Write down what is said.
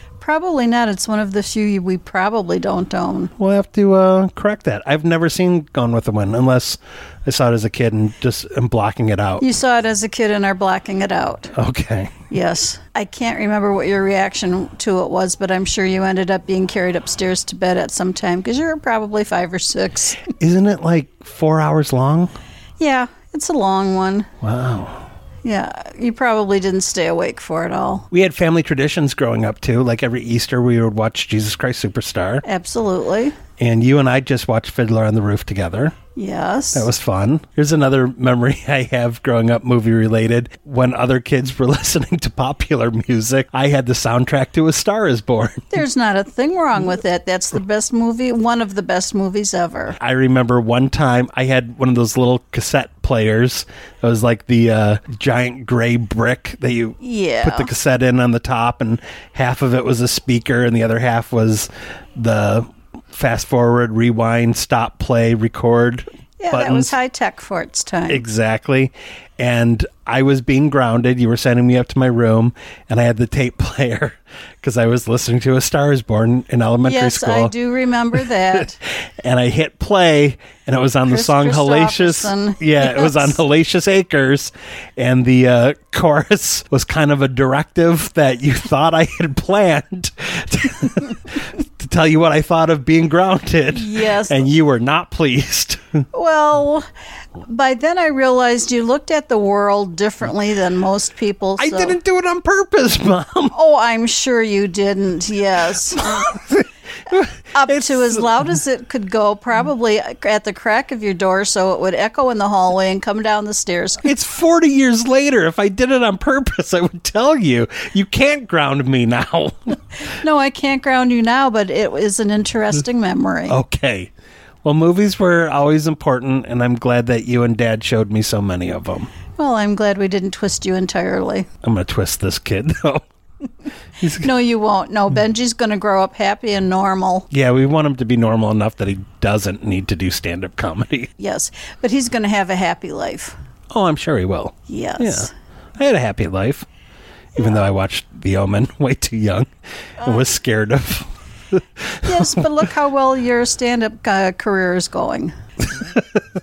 Probably not. It's one of the few we probably don't own. We'll have to uh, correct that. I've never seen Gone with the Wind unless I saw it as a kid and just am blocking it out. You saw it as a kid and are blacking it out. Okay. Yes. I can't remember what your reaction to it was, but I'm sure you ended up being carried upstairs to bed at some time because you were probably five or six. Isn't it like four hours long? yeah, it's a long one. Wow. Yeah, you probably didn't stay awake for it all. We had family traditions growing up too. Like every Easter, we would watch Jesus Christ Superstar, Absolutely. and you and I just watched Fiddler on the Roof together. Yes. That was fun. Here's another memory I have growing up movie related. When other kids were listening to popular music, I had the soundtrack to A Star is Born. There's not a thing wrong with it. That's the best movie, one of the best movies ever. I remember one time I had one of those little cassette players. It was like the uh, giant gray brick that you Yeah. put the cassette in on the top, and half of it was a speaker, and the other half was the fast forward, rewind, stop, play, record. Yeah, that buttons. was high tech for its time. Exactly. And I was being grounded. You were sending me up to my room, and I had the tape player because I was listening to A Star is Born in elementary yes, school. I do remember that. and I hit play, and it was on the Chris song "Hellacious." Christopherson. Yeah, it was on Yes. "Hellacious Acres," and the uh, chorus was kind of a directive that you thought I had planned to, to tell you what I thought of being grounded. Yes. and you were not pleased. well, by then I realized you looked at the world differently than most people. I so- didn't do it on purpose, Mom. Oh, I'm sure you didn't. Yes. Up It's- to as loud as it could go, probably at the crack of your door, so it would echo in the hallway and come down the stairs. It's 40 years later. If I did it on purpose, I would tell you. You can't ground me now. No, I can't ground you now, but it is an interesting memory. okay. Well, movies were always important, and I'm glad that you and Dad showed me so many of them. Well, I'm glad we didn't twist you entirely. I'm gonna twist this kid though. No, you won't. No, Benji's going to grow up happy and normal. Yeah, we want him to be normal enough that he doesn't need to do stand up comedy. Yes, but he's going to have a happy life. Oh, I'm sure he will. Yes. I had a happy life, even though I watched The Omen way too young and Uh. was scared of. Yes, but look how well your stand up uh, career is going.